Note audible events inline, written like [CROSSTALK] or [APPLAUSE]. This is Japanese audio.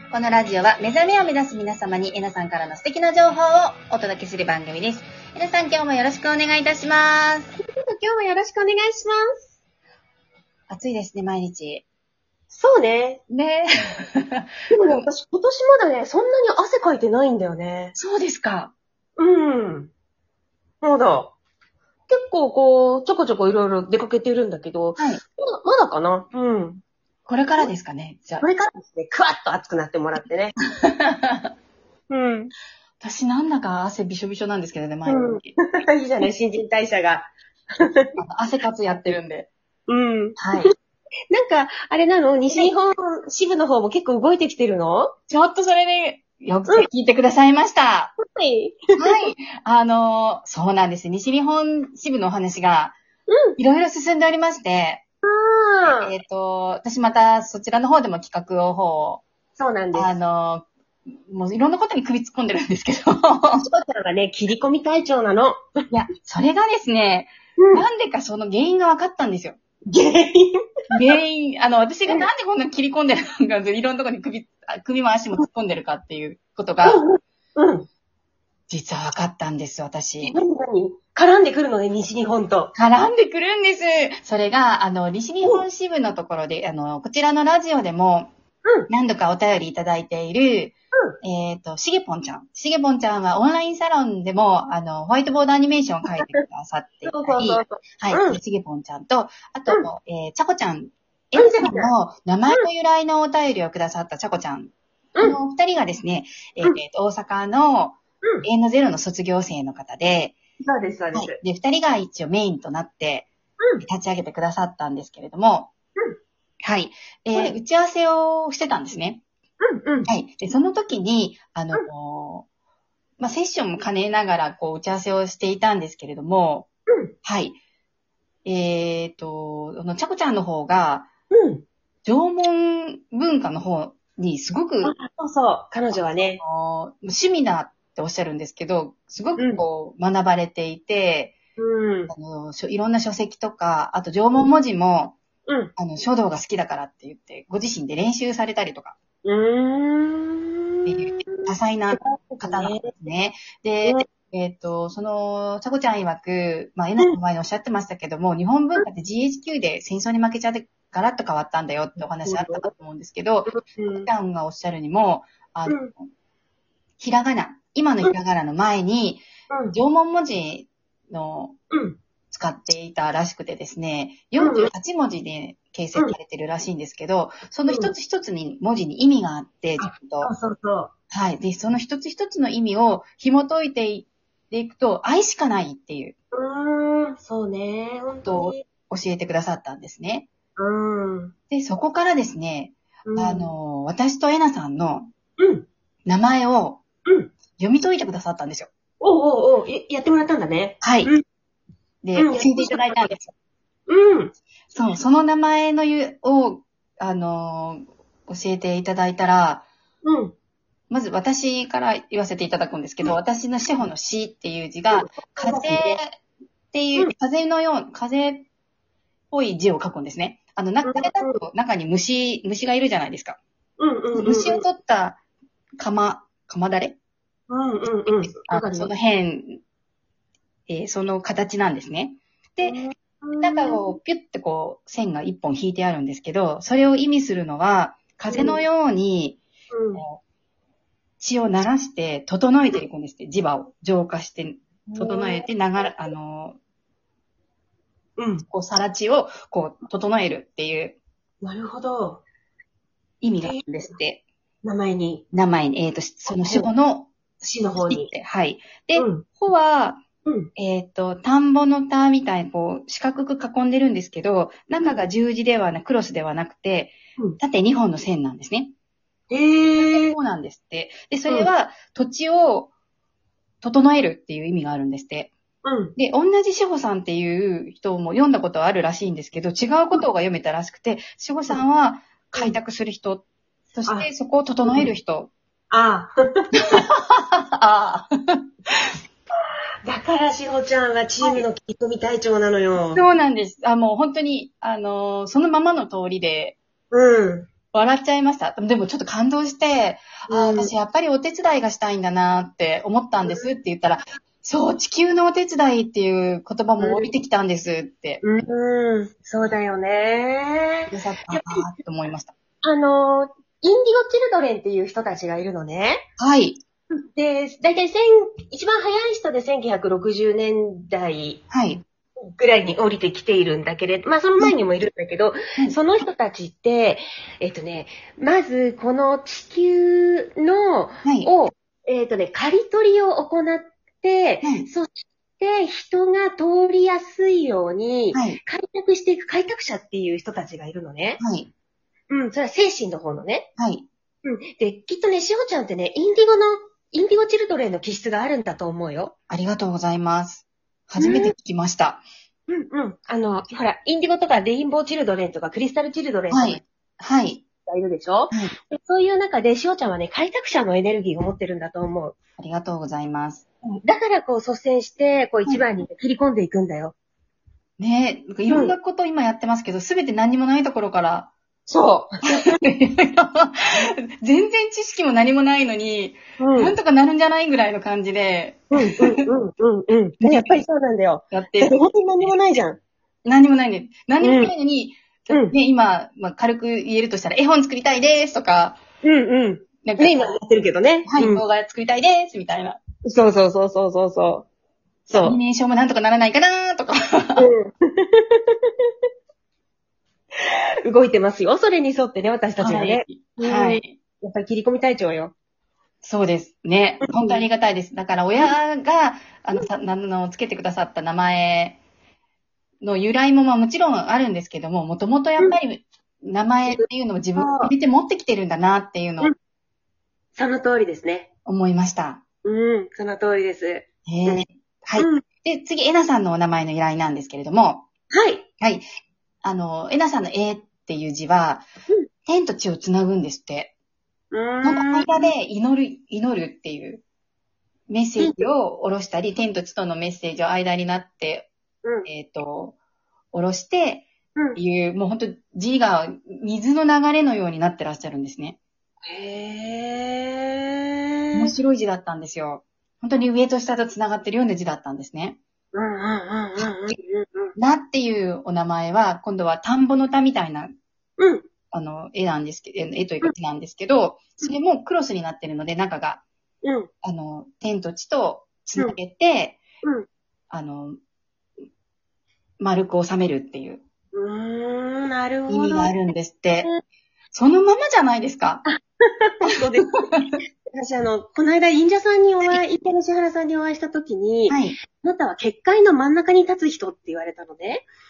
このラジオは目覚めを目指す皆様にえなさんからの素敵な情報をお届けする番組です。えなさん今日もよろしくお願いいたします。ちょっと今日もよろしくお願いします。暑いですね、毎日。そうね。 [LAUGHS] ねでもね、私、今年まだね、そんなに汗かいてないんだよね。そうですか。うん。まだ。結構こう、ちょこちょこいろいろ出かけてるんだけはど、い。まだ、まだかなうん。これからですかね、じゃあこ。れからですね、くわっと熱くなってもらってね。 [LAUGHS] うん。私なんだか汗びしょびしょなんですけどね、毎日。いいじゃない、新人代謝が。あの汗活やってるんで。うん。はい。なんか、あれなの西日本支部の方も結構動いてきてるのは [LAUGHS] ちょっとそれで、よく聞いてくださいました。い。はい。あのーそうなんです。西日本支部のお話が、いろいろ進んでおりまして、あえっ、と、私またそちらの方でも企画を方を、そうなんです。あのーもういろんなことに首突っ込んでるんですけど、しこちゃんがね、切り込み隊長なの。いや、それがですね、う。なんでかその原因が分かったんですよ。原因。原因、あの、私がなんでこんな切り込んでるのか、いろんなとこに首、あ首も足も突っ込んでるかっていうことが、うん。実は分かったんです、私。何何絡んでくるのね、西日本と。絡んでくるんです。それが、あの、西日本支部のところで、あの、こちらのラジオでもうん、何度かお便りいただいている、えっ、と、しげぽんちゃん。しげぽんちゃんはオンラインサロンでも、あの、ホワイトボードアニメーションを描いてくださっていそうたそうり、そう。うはい、しげぽんちゃんと、あと、えーちゃこちゃん、えうんんさんの名前の由来のお便りをくださったちゃこちゃん。こうんのお二人がですね、えーうんえーと大阪のうん A のゼロの卒業生の方で、そうです、そうではいす。。で、二人が一応メインとなってうん、立ち上げてくださったんですけれども、うんはい。えーはい打ち合わせをしてたんですね。うん、うん。はい。で、その時に、あの、こうまあ、セッションも兼ねながら、こう、打ち合わせをしていたんですけれども、うんはい。えっ、と、あの、ちゃこちゃんの方が、うん。縄文文化の方にすごく、あそうそう。彼女はね。の趣味だっておっしゃるんですけど、すごくこう、学ばれていて、うん。あの、しょいろんな書籍とか、あと縄文文字も、うん。あの、書道が好きだからって言って、ご自身で練習されたりとか、うーん。多彩な方なんですね。で、えっ、と、その、ちゃこちゃん曰く、まあ、えなの前におっしゃってましたけども、日本文化って GHQ で戦争に負けちゃって、ガラッと変わったんだよってお話あったかと思うんですけど、うんちゃんがおっしゃるにも、あの、うんひらがな、今のひらがなの前に、う縄文文字のん。使っていたらしくてですね、48文字で形成されてるらしいんですけど、その一つ一つに文字に意味があって、ちゃんそとう。そうそう。はい。で、その一つ一つの意味を紐解いていっていくと、愛しかないっていう、うーん。そうね。本当に。教えてくださったんですね。うん。で、そこからですね、うんあ、の、私とエナさんのうん。名前をうん読み解いてくださったんですよ。おうおうおう、えやってもらったんだね。はい。うんで、うん教えていただいたんです。うん。そう、その名前のゆを、あの教えていただいたら、うん。まず私から言わせていただくんですけど、私の司法の死っていう字が、風っていう、うん風のよう、風っぽい字を書くんですね。あの、なうん風だと中に虫、虫がいるじゃないですか。うんうんうん。虫を取った釜、釜だれうんうんうん。あのその辺、えーその形なんですね。で、中をピュッてこう、線が一本引いてあるんですけど、それを意味するのは、風のように、血を流して、整えていくんですって、磁場を浄化して、整えて、流れ、あの、うん。こう、さら地を、こう、整えるっていうなるほど。意味があるんですって。名前に、名前に、えっ、と、その主語の、死の方っに。て、はい。でうん。ここは、うんえっ、と、田んぼの田みたいに、こう、四角く囲んでるんですけど、中が十字ではなく、クロスではなくてうん、縦2本の線なんですね。へえ。そうなんですって。で、それは、土地を、整えるっていう意味があるんですって。うん。で、同じ志保さんっていう人も読んだことはあるらしいんですけど、違うことが読めたらしくて、志保さんは開拓する人、そしてそこを整える人。ああ。ああ。だから、しほちゃんはチームの切り込み隊長なのよ。そうなんです。あ、もう本当に、あのーそのままの通りで、うん。笑っちゃいました。でもちょっと感動して、あ、うん私やっぱりお手伝いがしたいんだなって思ったんですって言ったら、そう、地球のお手伝いっていう言葉も降りてきたんですって、うん。そうだよね。よかったなって思いました。あの、インディゴ・チルドレンっていう人たちがいるのね。はい。で、だいたい千、一番早い人で1960年代はい。ぐらいに降りてきているんだけれど、まあその前にもいるんだけど、うんその人たちって、えっとね、まずこの地球の、はい。を、えっとね、刈り取りを行って、はいそして人が通りやすいように、はい。開拓していく開拓者っていう人たちがいるのね。はい。うん、それは精神の方のね。はい。うん。で、きっとね、しほちゃんってね、インディゴの、インディゴチルドレンの気質があるんだと思うよ。ありがとうございます。初めて聞きました。うんうん。あの、ほら、インディゴとかレインボーチルドレンとかクリスタルチルドレンとかはがい。はい。いるでしょ、はいでそういう中で、しおちゃんはね、開拓者のエネルギーを持ってるんだと思う。ありがとうございます。だからこう率先して、こう一番に切り込んでいくんだよ。ねえ、なんかいろんなこと今やってますけど、すべて何にもないところから、 [LAUGHS] そ全然知識も何もないのに、う。うん。うなんんとかなるんじゃないぐらいの感じでうんうんうん。ね [LAUGHS] やっぱりそうなんだよ。やっだてって本当に何もないじゃん。何にもないね。何にもないのに、うんね、今、まあ、軽く言えるとしたら、絵本作りたいですとか、うんうん。なんか、ね、今やってるけどね。はい、うん動画作りたいですみたいな。そうそうそうそうそうそう。そアニう。メーションもなんとかならないかなとか。うん [LAUGHS] 動いてますよ。それに沿ってね、私たちがね。はい。はい。やっぱり切り込み隊長よ。そうです。ねう。ん本当にありがたいです。だから親が、あの、さ、あの、つけてくださった名前の由来も、まあもちろんあるんですけども、もともとやっぱり名前っていうのを自分で入れて持ってきてるんだなっていうのをその通りですね。思いました。うん、その通りです。えうーんはい。うんで、次、エナさんのお名前の由来なんですけれども、はい。はい。あの、エナさんのえっていう字はうん、天と地をつなぐんですって。うそのーん。間で祈る、祈るっていうメッセージを下ろしたり、天と地とのメッセージを間になって、うんえっ、と、下ろして、うんいう、もう本当字が水の流れのようになってらっしゃるんですね。へー。面白い字だったんですよ。本当に上と下と繋がってるような字だったんですね。うんうんうんうんうんなっていうお名前は、今度は田んぼの田みたいな、うん。うん。あの、絵なんですけど、絵というか字なんですけど、それもクロスになってるので、中が、うん。あの、天と地とつなげて、うんうんあの、丸く収めるっていううーん、なる意ほ味ど。があるんですってう。そのままじゃないですか。そうです。私、あの、この間、忍者さんにお会い、インテリシハラさんにお会いしたときに、はい。あなたは結界の真ん中に立つ人って言われたのね。